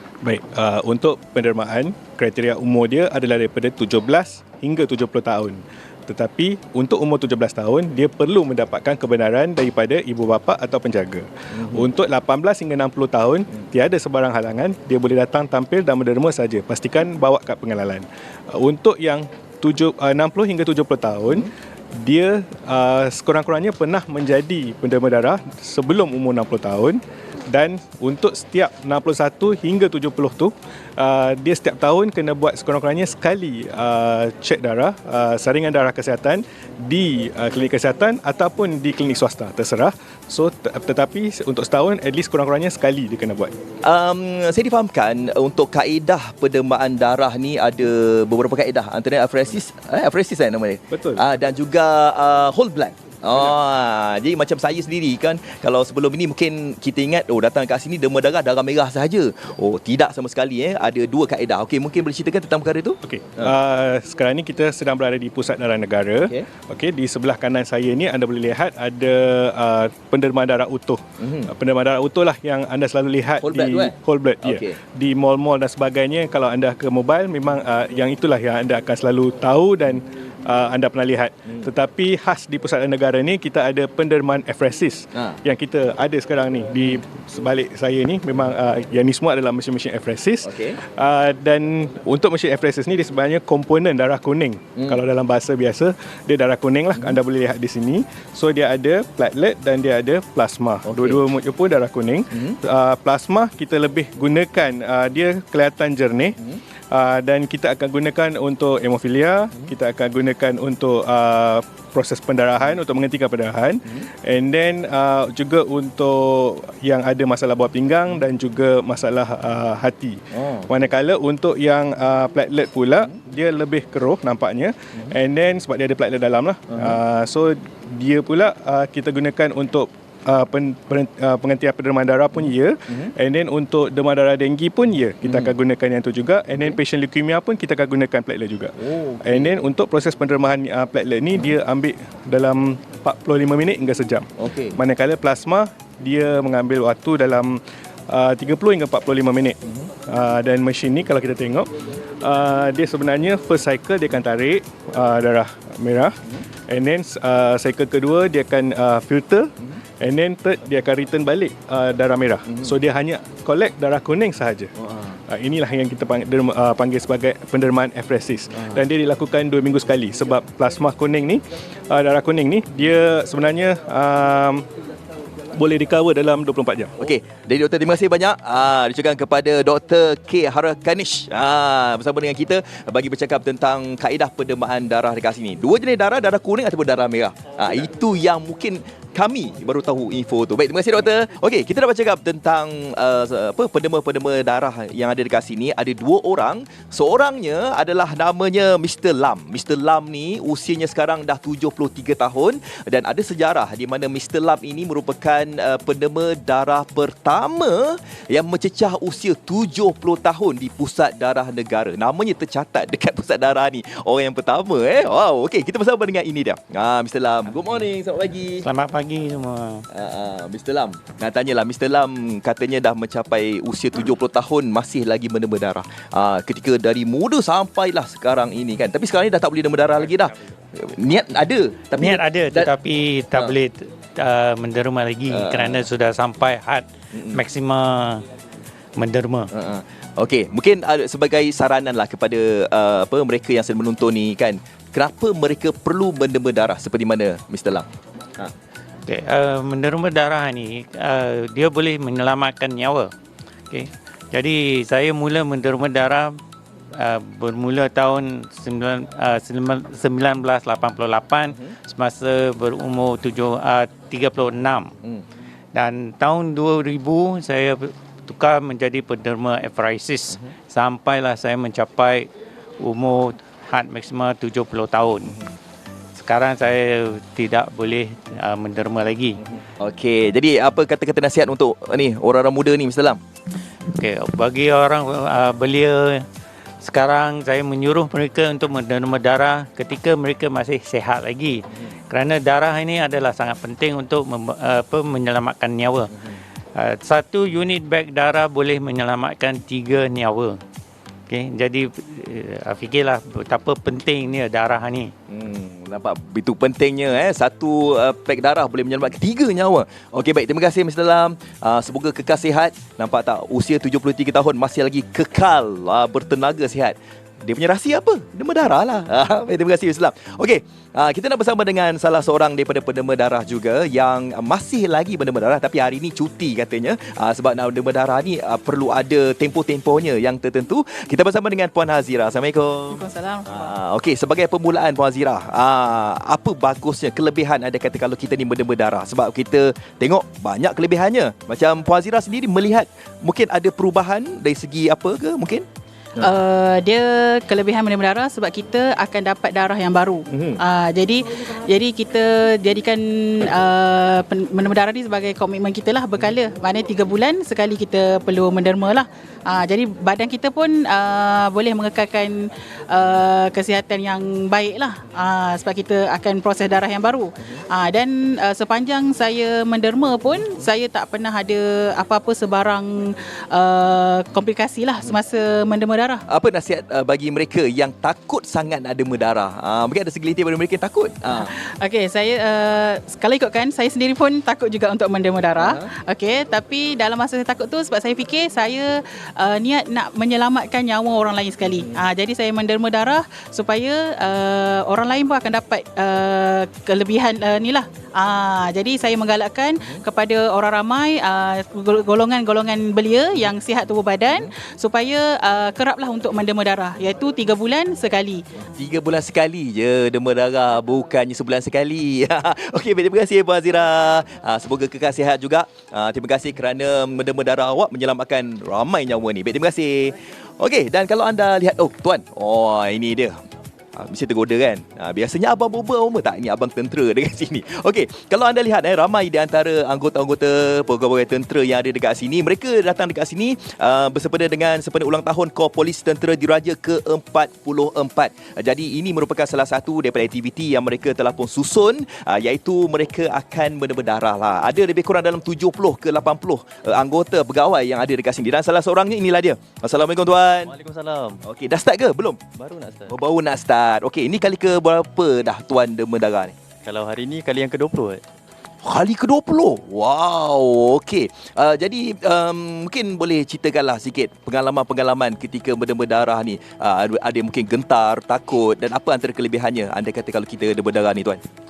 Baik, uh, untuk pendermaan, kriteria umur dia adalah daripada 17 hingga 70 tahun. Tetapi untuk umur 17 tahun, dia perlu mendapatkan kebenaran daripada ibu bapa atau penjaga. Mm-hmm. Untuk 18 hingga 60 tahun, mm. tiada sebarang halangan, dia boleh datang tampil dan menderma saja. Pastikan bawa kad pengenalan. Uh, untuk yang 7, uh, 60 hingga 70 tahun, mm dia uh, sekurang-kurangnya pernah menjadi penderma darah sebelum umur 60 tahun dan untuk setiap 61 hingga 70 tu uh, dia setiap tahun kena buat sekurang-kurangnya sekali uh, cek darah uh, saringan darah kesihatan di uh, klinik kesihatan ataupun di klinik swasta. Terserah. So tetapi untuk setahun at least kurang-kurangnya sekali dia kena buat. Um, saya difahamkan untuk kaedah pendermaan darah ni ada beberapa kaedah. Antara afresis eh, afresis eh, nama dia? Betul. Uh, dan juga uh, whole blood Oh, jadi macam saya sendiri kan kalau sebelum ini mungkin kita ingat oh datang kat sini demam darah darah merah sahaja. Oh, tidak sama sekali eh ada dua kaedah. Okey, mungkin boleh ceritakan tentang perkara itu? Okey. Uh. Uh, sekarang ni kita sedang berada di pusat darah negara. Okey. Okey, di sebelah kanan saya ni anda boleh lihat ada uh, penderma darah utuh. Mm-hmm. Uh, penderma darah utuh lah yang anda selalu lihat whole di blood, eh? whole blood okay. yeah. Di mall-mall dan sebagainya kalau anda ke mobile memang uh, yang itulah yang anda akan selalu tahu dan uh, anda pernah lihat. Hmm. Tetapi khas di pusat negara ni kita ada pendermaan efresis ha. yang kita ada sekarang ni di sebalik saya ni memang uh, yang ni semua adalah mesin-mesin efresis. Okay. Uh, dan untuk mesin efresis ni dia sebenarnya komponen darah kuning. Hmm. Kalau dalam bahasa biasa dia darah kuning lah hmm. anda boleh lihat di sini. So dia ada platelet dan dia ada plasma. Okay. Dua-dua pun darah kuning. Hmm. Uh, plasma kita lebih gunakan uh, dia kelihatan jernih. Hmm uh, dan kita akan gunakan untuk hemofilia, hmm. kita akan gunakan untuk uh, proses pendarahan untuk menghentikan pendarahan hmm. and then uh, juga untuk yang ada masalah buah pinggang dan juga masalah uh, hati. Oh. Manakala untuk yang uh, platelet pula hmm. dia lebih keruh nampaknya hmm. and then sebab dia ada platelet dalam lah. Uh-huh. Uh, so dia pula uh, kita gunakan untuk uh, pen, pen, uh, penghentian pendermaan darah pun ya mm-hmm. and then untuk demam darah denggi pun ya kita mm. akan gunakan yang tu juga and then patient leukemia pun kita akan gunakan platelet juga oh, okay. and then untuk proses pendermaan uh, platelet ni dia ambil dalam 45 minit hingga sejam okay. manakala plasma dia mengambil waktu dalam uh, 30 hingga 45 minit mm-hmm. uh, dan mesin ni kalau kita tengok uh, dia sebenarnya first cycle dia akan tarik uh, darah merah mm-hmm. and then uh, cycle kedua dia akan uh, filter mm-hmm. And then third dia akan return balik uh, darah merah. Mm-hmm. So dia hanya collect darah kuning sahaja. Oh, uh. Uh, inilah yang kita panggil, derma, uh, panggil sebagai pendermaan efresis. Uh. Dan dia dilakukan dua minggu sekali sebab plasma kuning ni, uh, darah kuning ni dia sebenarnya um, boleh recover dalam 24 jam. Okey, jadi doktor terima kasih banyak. Ah diucapkan kepada Dr. K Harakanish ah bersama dengan kita bagi bercakap tentang kaedah pendermaan darah dekat sini. Dua jenis darah, darah kuning ataupun darah merah. Ah itu yang mungkin kami baru tahu info tu. Baik, terima kasih doktor. Okey, kita dah bercakap tentang uh, apa pendema-pendema darah yang ada dekat sini. Ada dua orang. Seorangnya adalah namanya Mr. Lam. Mr. Lam ni usianya sekarang dah 73 tahun dan ada sejarah di mana Mr. Lam ini merupakan uh, pendema darah pertama yang mencecah usia 70 tahun di Pusat Darah Negara. Namanya tercatat dekat Pusat Darah ni. Orang yang pertama eh. Wow, okey, kita bersama dengan ini dia. Ah, Mr. Lam. Good morning, selamat pagi. Selamat pagi pagi semua. Uh, uh, Mr. Lam, nak tanyalah Mr. Lam katanya dah mencapai usia 70 tahun masih lagi menerima darah. Uh, ketika dari muda sampailah sekarang ini kan. Tapi sekarang ni dah tak boleh menerima darah lagi dah. Niat ada tapi niat ada tetapi tak uh, boleh uh, menderma lagi uh, kerana sudah sampai had uh, maksima menderma. Uh, uh. Okey, mungkin uh, sebagai saranan lah kepada uh, apa mereka yang sedang menonton ni kan, kenapa mereka perlu menderma darah seperti mana Mr. Lam? Ha. Okay, uh, menerima darah ni uh, dia boleh menyelamatkan nyawa. Okay. Jadi saya mula menerima darah uh, bermula tahun 9, uh, 1988 hmm. semasa berumur 7, uh, 36. Hmm. Dan tahun 2000 saya tukar menjadi penderma apheresis hmm. sampailah saya mencapai umur had maksimal 70 tahun. Hmm sekarang saya tidak boleh uh, menderma lagi. Okey, jadi apa kata-kata nasihat untuk uh, ni orang-orang muda ni Mr. Lam? Okey, bagi orang uh, belia sekarang saya menyuruh mereka untuk menderma darah ketika mereka masih sehat lagi. Kerana darah ini adalah sangat penting untuk mem- uh, apa menyelamatkan nyawa. Uh, satu unit bag darah boleh menyelamatkan tiga nyawa. Okay, jadi uh, fikirlah betapa pentingnya darah ni. Hmm, nampak begitu pentingnya eh satu uh, pack darah boleh menyelamatkan tiga nyawa. Okey baik, terima kasih Mr. Lam. Uh, semoga kekal sihat. Nampak tak usia 73 tahun masih lagi kekal uh, bertenaga sihat dia punya rahsia apa? Demam darah lah. Terima kasih Islam. Okey, ah, kita nak bersama dengan salah seorang daripada pendema darah juga yang masih lagi pendema darah tapi hari ini cuti katanya ah, sebab nak pendema darah ni ah, perlu ada tempo-temponya yang tertentu. Kita bersama dengan Puan Hazira. Assalamualaikum. Waalaikumsalam. Okey, sebagai permulaan Puan Hazira, apa bagusnya kelebihan ada kata kalau kita ni pendema darah? Sebab kita tengok banyak kelebihannya. Macam Puan Hazira sendiri melihat mungkin ada perubahan dari segi apa ke mungkin? Uh, dia kelebihan menerima darah sebab kita akan dapat darah yang baru. Mm-hmm. Uh, jadi jadi kita jadikan uh, menerima darah ni sebagai komitmen kita lah berkala. Maknanya tiga bulan sekali kita perlu menderma lah. Uh, jadi badan kita pun uh, boleh mengekalkan uh, kesihatan yang baik lah uh, sebab kita akan proses darah yang baru. Uh, dan uh, sepanjang saya menderma pun saya tak pernah ada apa-apa sebarang uh, komplikasi lah semasa menderma darah. Apa nasihat uh, bagi mereka yang takut sangat nak derma darah? Uh, mungkin ada segelintir pada mereka yang takut. Uh. Okey, saya uh, kalau ikutkan saya sendiri pun takut juga untuk menderma darah. Uh. Okey, tapi dalam masa saya takut tu sebab saya fikir saya uh, niat nak menyelamatkan nyawa orang lain sekali. Uh, jadi saya menderma darah supaya uh, orang lain pun akan dapat uh, kelebihan uh, ni lah. Uh, jadi saya menggalakkan uh. kepada orang ramai uh, golongan-golongan belia yang sihat tubuh badan uh. supaya uh, keraplah untuk mendema darah iaitu 3 bulan sekali. Tiga bulan sekali je demam darah bukannya sebulan sekali. Okey, terima kasih Puan Azira. Ah, semoga kekal sihat juga. Ah, terima kasih kerana mendema darah awak menyelamatkan ramai nyawa ni. Baik, terima kasih. Okey, dan kalau anda lihat oh tuan, oh ini dia. Ha, mesti tergoda kan ha, Biasanya abang berbual apa Tak, ini abang tentera dekat sini Okey, kalau anda lihat eh, Ramai di antara anggota-anggota Pegawai tentera yang ada dekat sini Mereka datang dekat sini uh, Bersempena dengan Sempena ulang tahun Kor Polis Tentera Diraja ke-44 uh, Jadi ini merupakan salah satu Daripada aktiviti yang mereka telah pun susun uh, Iaitu mereka akan berdarah lah Ada lebih kurang dalam 70 ke 80 uh, Anggota pegawai yang ada dekat sini Dan salah seorangnya inilah dia Assalamualaikum tuan Waalaikumsalam. Okey, dah start ke? Belum? Baru nak start. Oh, baru nak start. Okey, ini kali ke berapa dah tuan dema darah ni? Kalau hari ni kali yang ke-20 eh. Kali ke-20. Wow, okey. Uh, jadi um, mungkin boleh ceritakanlah sikit pengalaman-pengalaman ketika berdema darah ni. Uh, ada, yang mungkin gentar, takut dan apa antara kelebihannya anda kata kalau kita dema darah ni tuan?